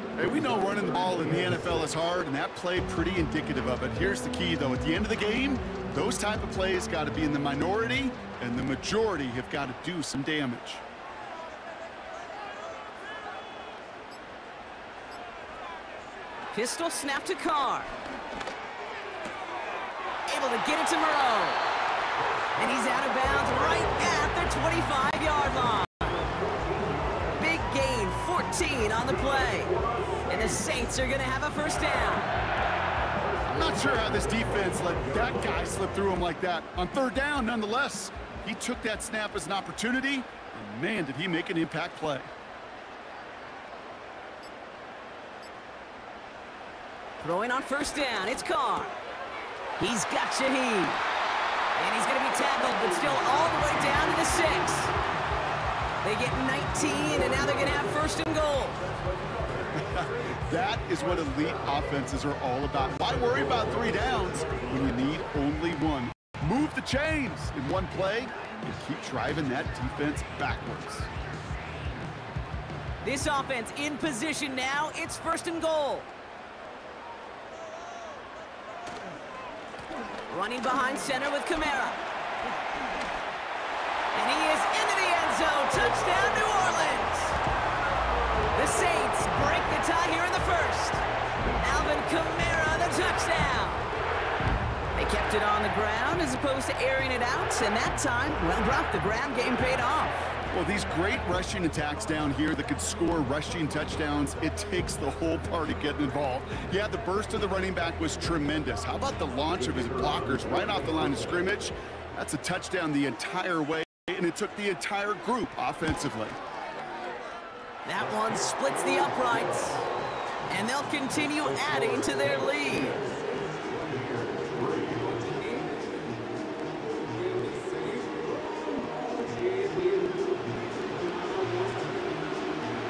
Hey, we know running the ball in the NFL is hard, and that play pretty indicative of it. Here's the key, though. At the end of the game, those type of plays got to be in the minority, and the majority have got to do some damage. Pistol snap to Carr. Able to get it to Moreau. And he's out of bounds right at the 25-yard line. Big gain, 14 on the play. And the Saints are going to have a first down. I'm not sure how this defense let that guy slip through him like that. On third down, nonetheless, he took that snap as an opportunity, and man, did he make an impact play. Throwing on first down, it's Carr. He's got Shaheed. And he's going to be tackled, but still all the way down to the six. They get 19, and now they're going to have first and goal. That is what elite offenses are all about. Why worry about three downs when you need only one? Move the chains in one play and keep driving that defense backwards. This offense in position now. It's first and goal. Running behind center with Kamara. And he is into the end zone. Touchdown, New Orleans. The Saints break the tie here in the first. Alvin Kamara, the touchdown. They kept it on the ground as opposed to airing it out. And that time, well, Brock, the ground game paid off. Well, these great rushing attacks down here that could score rushing touchdowns, it takes the whole party getting involved. Yeah, the burst of the running back was tremendous. How about the launch of his blockers right off the line of scrimmage? That's a touchdown the entire way, and it took the entire group offensively. That one splits the uprights. And they'll continue adding to their lead.